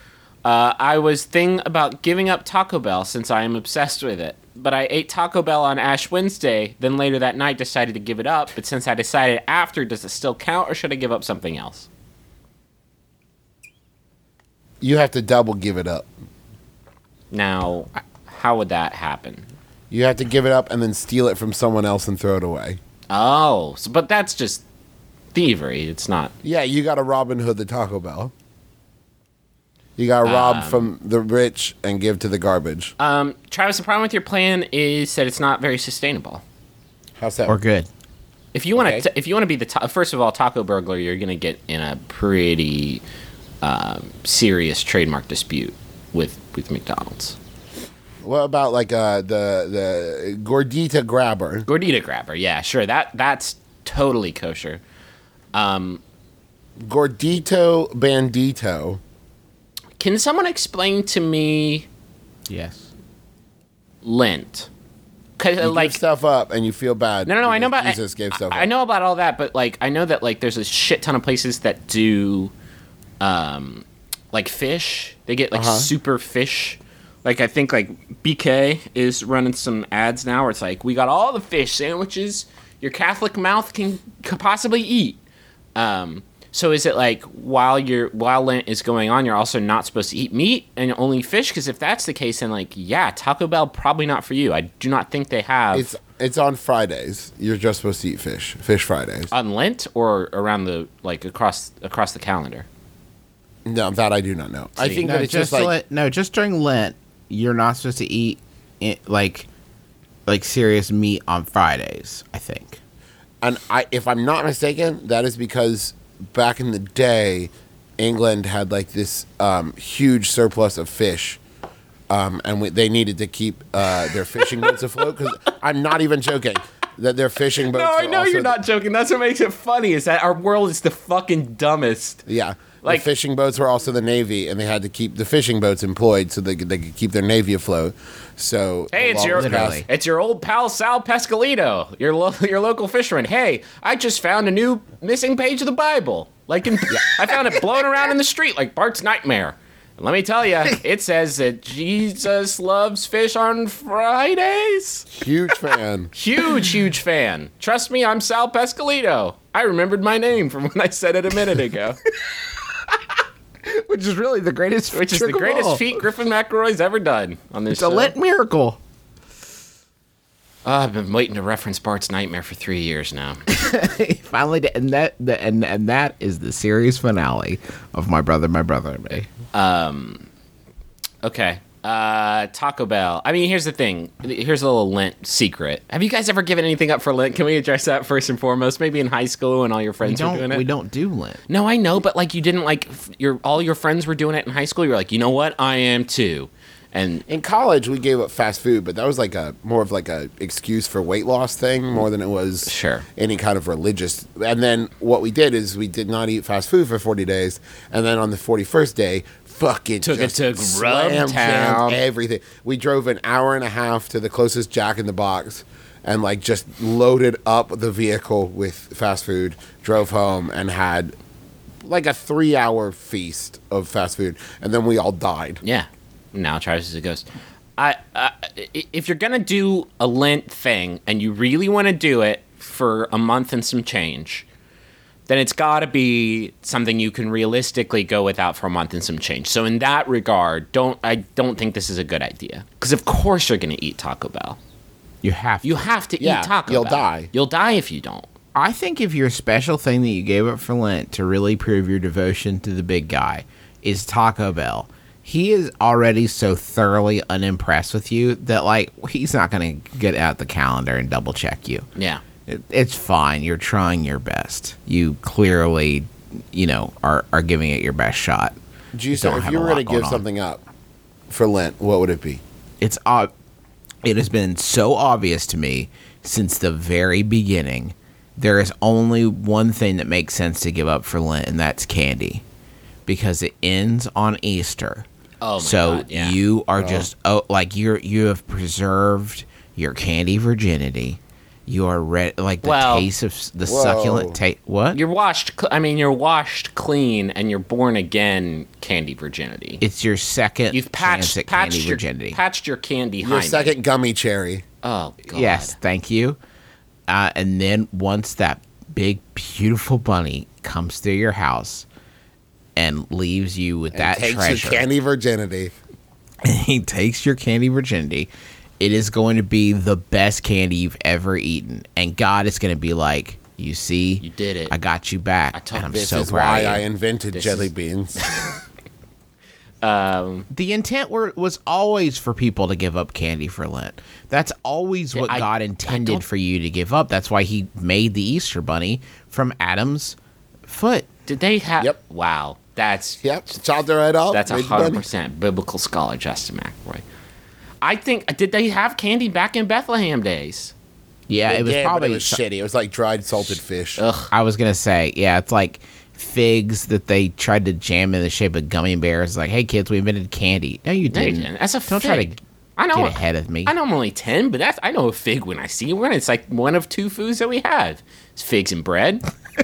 Uh, I was thing about giving up Taco Bell since I am obsessed with it. But I ate Taco Bell on Ash Wednesday, then later that night decided to give it up. But since I decided after, does it still count or should I give up something else? You have to double give it up. Now, how would that happen? You have to give it up and then steal it from someone else and throw it away. Oh, so, but that's just thievery. It's not. Yeah, you got to Robin Hood the Taco Bell. You got to rob from the rich and give to the garbage. Um, Travis, the problem with your plan is that it's not very sustainable. How's that? good. If you want to, Okay. if you want to be the ta- first of all taco burglar, you're gonna get in a pretty um, serious trademark dispute with with McDonald's. What about like uh, the the gordita grabber? Gordita grabber, yeah, sure. That that's totally kosher. Gordito bandito. Can someone explain to me Yes. Lent? Cause uh, You like give stuff up and you feel bad. No, no, no. I know because about Jesus gave stuff. I, I up. know about all that, but like, I know that like, there's a shit ton of places that do, um, like fish. They get Uh-huh. like super fish. Like I think like BK is running some ads now where it's like we got all the fish sandwiches your Catholic mouth can could possibly eat. Um, So is it like while you're while Lent is going on, you're also not supposed to eat meat and only fish? Because if that's the case, then like yeah, Taco Bell probably not for you. I do not think they have It's it's on Fridays. You're just supposed to eat fish. Fish Fridays. on Lent or around the like across across the calendar. no, that I do not know. I See. think No, that it's just, just like Lent- no, just during Lent, you're not supposed to eat i like like serious meat on Fridays. I think. and I, if I'm not mistaken, that is because back in the day, England had like this um, huge surplus of fish, um, and we, they needed to keep uh, their fishing boats afloat. Because I'm not even joking that their fishing boats. No, I were know also you're the- not joking. That's what makes it funny is that our world is the fucking dumbest. Yeah. Like- the fishing boats were also the navy, and they had to keep the fishing boats employed so they could, they could keep their navy afloat. So Hey, it's along your with that- Literally. it's your old pal Sal Pescolito, your lo- your local fisherman. Hey, I just found a new missing page of the Bible. Like in, I found it blown around in the street like Bart's nightmare. And let me tell you, it says that Jesus loves fish on Fridays. huge fan. Huge, huge fan. Trust me, I'm Sal Pescolito. I remembered my name from when I said it a minute ago, Which is really the greatest. which is the trick of all. greatest feat Griffin McElroy's ever done on this It's a show. Lent miracle. Ah, I've been waiting to reference Bart's nightmare for three years now. Finally, did- and that the, and and that is the series finale of My Brother, My Brother and Me. Okay. Uh, Taco Bell. I mean, here's the thing. Here's a little Lent secret. Have you guys ever given anything up for Lent? Can we address that first and foremost? Maybe in high school when all your We friends were doing don't it. we don't do Lent. No, I know, but like you didn't like f- your all your friends were doing it in high school. You're like, you know what? I am too. And In college, we gave up fast food, but that was like a more of like a excuse for weight loss thing more than it was Sure. any kind of religious. And then what we did is we did not eat fast food for 40 days, and then on the 41st day, fucking Took it just to slam Grubtown. jammed everything. We drove an hour and a half to the closest Jack in the Box. And like just loaded up the vehicle with fast food, drove home and had like a three hour feast of fast food. And then we all died. yeah, now Travis is a ghost. I, I i- if you're gonna do a Lent thing and you really want to do it for a month and some change, then it's got to be something you can realistically go without for a month and some change. So in that regard, don't I don't think this is a good idea because of course you're going to eat Taco Bell. You have You to. have to Yeah, eat Taco you'll Bell. die. You'll die if you don't. I think if your special thing that you gave up for Lent to really prove your devotion to the big guy is Taco Bell, he is already so thoroughly unimpressed with you that like he's not going to get out the calendar and double check you. Yeah. It, it's fine. You're trying your best. You clearly, you know, are are giving it your best shot. Juicer, don't if have you a were lot going to going give on. something up for Lent, what would it be? It's ob- it has been so obvious to me since the very beginning. There is only one thing that makes sense to give up for Lent, and that's candy, because it ends on Easter. Oh my so God, yeah. you are just oh, like you're you have preserved your candy virginity. You are re- like the Well- taste of s- the Whoa. succulent taste. What? You're washed cl- I mean, you're washed clean and you're born again candy virginity. it's your second. You've chance patched, at patched, candy your, virginity. patched your candy Your hymen. second gummy cherry. Oh, God. Yes, thank you. Uh, and then once that big, beautiful bunny comes through your house and leaves you with that takes treasure, your candy virginity. he takes your candy virginity. It is going to be the best candy you've ever eaten, and God is going to be like, "You see, You did it. I got you back, I took- and I'm this so That's proud." why I of you." invented This jelly is- beans. the intent were, was always for people to give up candy for Lent. That's always what I- God I intended don't- for you to give up. That's why He made the Easter bunny from Adam's foot. Did they have? Yep. Wow, that's yep, chopped it right off. that's a made the hundred bunny. percent biblical scholar Justin McRoy. I think did they have candy back in Bethlehem days? Yeah, it was Yeah, but probably. it was shitty. It was like dried salted fish. I was gonna say, yeah, it's like figs that they tried to jam in the shape of gummy bears. Like, hey kids, we invented candy. No, you No, you didn't. didn't. That's a Mm. don't try fig. to I know get ahead of me. I know I'm only ten, but that's I know a fig when I see one. It's like one of two foods that we have: it's figs and bread.